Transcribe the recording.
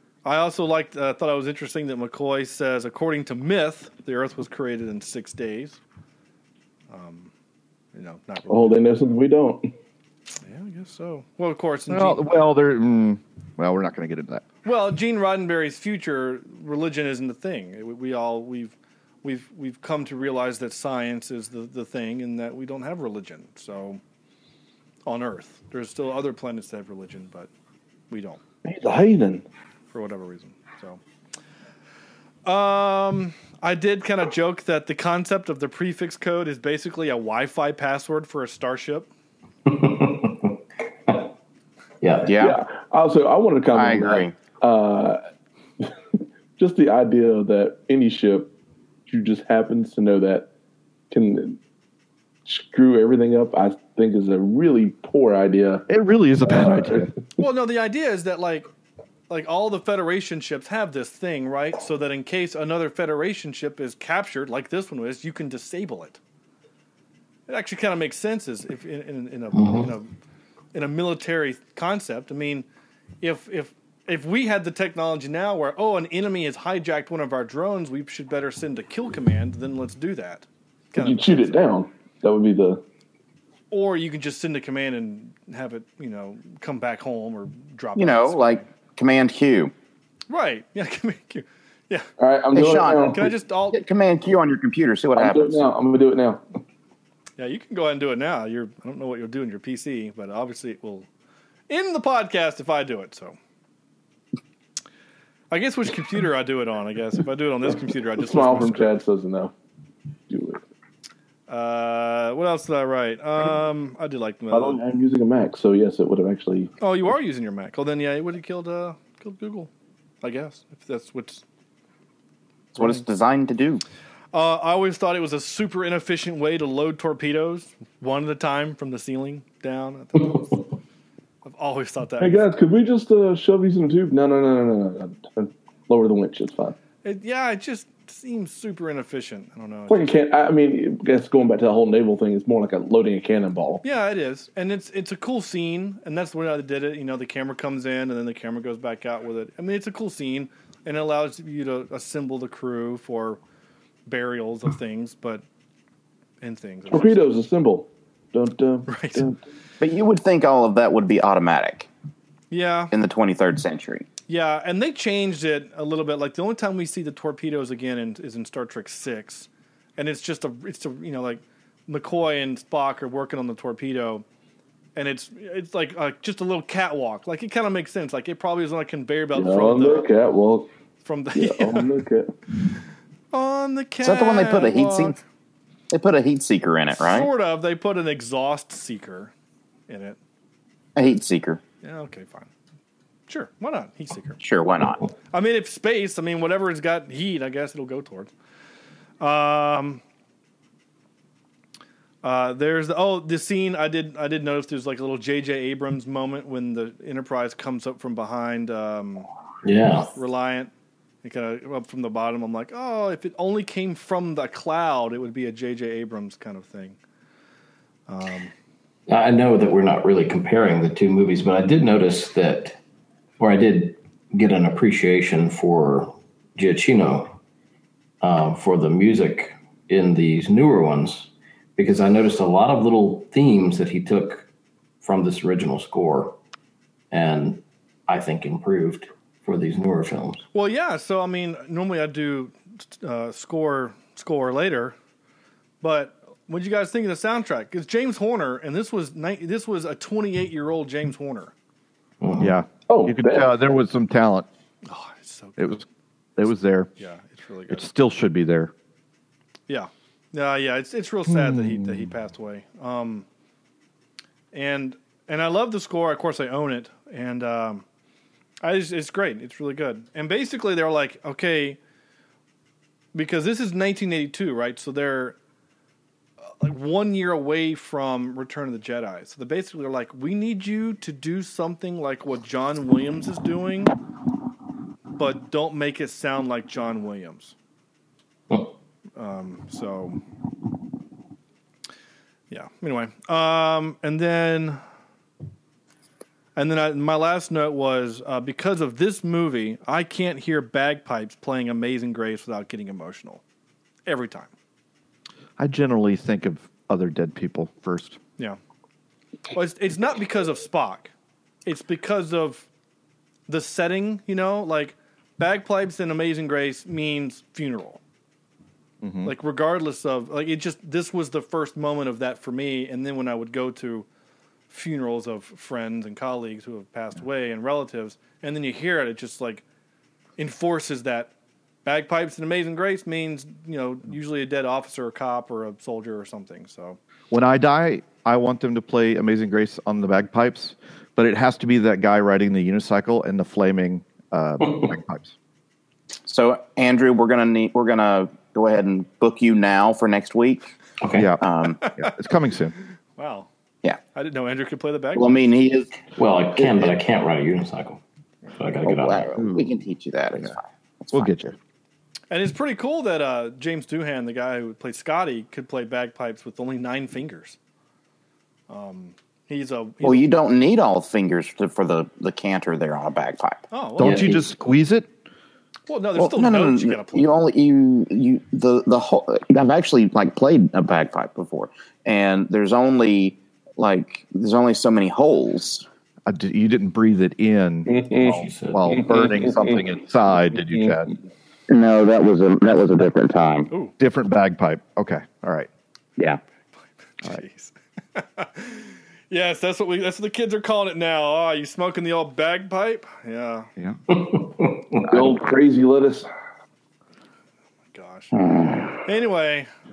I also liked. Uh, thought it was interesting that McCoy says, according to myth, the Earth was created in six days. Um, you know, not really. Oh, they know something we don't. Yeah, I guess so. Well, of course. in Well, Gene- well, they're mm, well. We're not going to get into that. Well, Gene Roddenberry's future religion isn't the thing. We- We all we've we've we've come to realize that science is the, the thing, and that we don't have religion. So, on Earth, there's still other planets that have religion, but we don't He's a heathen. for whatever reason. So, Um, I did kind of joke that the concept of the prefix code is basically a Wi-Fi password for a starship. Yeah. yeah. Also, I wanted to comment. I agree. On that. Uh, just the idea that any ship you just happens to know that can screw everything up, I think is a really poor idea. It really is a bad idea. Well, no, the idea is that like like all the federation ships have this thing, right? So that in case another federation ship is captured, like this one was, you can disable it. It actually kind of makes sense as if in, in, in a Mm-hmm. in a in a military concept. I mean, if if if we had the technology now where oh an enemy has hijacked one of our drones, we should better send a kill command. Then let's do that. If you shoot it down, that would be the Or you can just send a command and have it you know come back home or drop. You it know, like Command Q. right? Yeah, command Q. Yeah. All right, I'm hey, doing it Sean, now. Can I just all? hit Command Q on your computer? See what I'm gonna happens. do it now. I'm gonna do it now. Yeah, you can go ahead and do it now. You're I don't know what you'll do in your PC, but obviously it will in the podcast if I do it. So I guess which computer I do it on. I guess if I do it on this computer, I The just smile lose from my script. Chad says no. Do it. Uh, what else did I write? Um, I did like. Although I'm using a Mac, so yes, it would have actually. Oh, you are using your Mac. Oh, then yeah, it would have killed uh, killed Google, I guess. If that's what's. That's what it's designed to do. Uh, I always thought it was a super inefficient way to load torpedoes one at a time from the ceiling down. I thought that was, I've always thought that. Hey guys, could we just uh, shove these in the tube? No, no, no, no, no, no, no. Lower the winch. It's fine. It, yeah, it just seems super inefficient. I don't know. Like a can. I mean, that's going back to the whole naval thing. It's more like a loading a cannonball. Yeah, it is, and it's it's a cool scene, and that's the way they did it. You know, the camera comes in, and then the camera goes back out with it. I mean, it's a cool scene, and it allows you to assemble the crew for burials of things, but and things. Torpedoes, a symbol. Don't. Uh, right. But you would think all of that would be automatic Yeah, in the 23rd century. yeah, and they changed it a little bit. Like the only time we see the torpedoes again in, is in Star Trek Six, and it's just a it's a you know like McCoy and Spock are working on the torpedo, and it's it's like uh, just a little catwalk. Like it kind of makes sense. Like it probably was on a conveyor belt Yeah, from on the the catwalk. from the Yeah, on the cat. on the cat. Is that the one they put a heat seek? They put a heat seeker in it, right? Sort of. They put an exhaust seeker in it. A heat seeker. Yeah. Okay. Fine. Sure. Why not heat seeker? Sure, why not? I mean, if space, I mean, whatever's got heat, I guess it'll go towards. Um. Uh, there's the, oh the scene I did I did notice there's like a little J.J. Abrams moment when the Enterprise comes up from behind um, Yeah. Reliant it kind of up from the bottom I'm like oh if it only came from the cloud it would be a J.J. Abrams kind of thing um, I know that we're not really comparing the two movies, but I did notice that, or I did get an appreciation for Giacchino uh, for the music in these newer ones, because I noticed a lot of little themes that he took from this original score and I think improved for these newer films. Well, yeah. So I mean, normally I do uh, score score later, but what you guys think of the soundtrack? It's James Horner, and this was ni- this was a 28 year old James Horner. Yeah. Oh, you could damn. tell there was some talent. Oh, it's so It was, it was there. yeah, it's really It good. still should be there. Yeah, yeah, yeah. It's it's real sad that he that he passed away. Um, and and I love the score. Of course, I own it, and um, I just, it's great. It's really good. And basically, they're like, okay, because this is 1982, right? So they're uh, like one year away from Return of the Jedi. So they basically are like, we need you to do something like what John Williams is doing, but don't make it sound like John Williams. Um, so yeah. Anyway, um, and then and then I, my last note was uh, because of this movie, I can't hear bagpipes playing "Amazing Grace" without getting emotional every time. I generally think of other dead people first. Yeah. Well, it's, it's not because of Spock. It's because of the setting, you know? Like, bagpipes in Amazing Grace means funeral. Like, regardless of, like, it just, this was the first moment of that for me. And then when I would go to funerals of friends and colleagues who have passed away and relatives, and then you hear it, it just, like, enforces that Bagpipes and Amazing Grace means you know usually a dead officer, or cop, or a soldier or something. So When I die, I want them to play Amazing Grace on the bagpipes, but it has to be that guy riding the unicycle and the flaming uh, bagpipes. So Andrew, we're gonna need, we're gonna go ahead and book you now for next week. Okay. Yeah. Um, It's coming soon. wow, yeah. I didn't know Andrew could play the bagpipes. Well, I mean, he is. Well, I can, but I can't ride a unicycle. So I gotta get out. well, we can teach you that. It's fine. Hmm. we'll get you. And it's pretty cool that uh, James Doohan, the guy who played Scotty, could play bagpipes with only nine fingers. Um, he's a he's Well, a- you don't need all fingers to, for the the canter there on a bagpipe. Oh, well, Don't yeah. you just squeeze it? Well, no, there's Well, still no, no, no, notes no. you got to play. You only you you the the whole. I've actually like played a bagpipe before, and there's only like there's only so many holes. I did, Uh, you didn't breathe it in Mm-hmm. while, while burning something inside, did you, Chad? No, that was a that was a different time. Different bagpipe. Okay. All right. Yeah. Yes, that's what we that's what the kids are calling it now. Oh, you smoking the old bagpipe? Yeah. Yeah. The old crazy lettuce. Gosh. Anyway,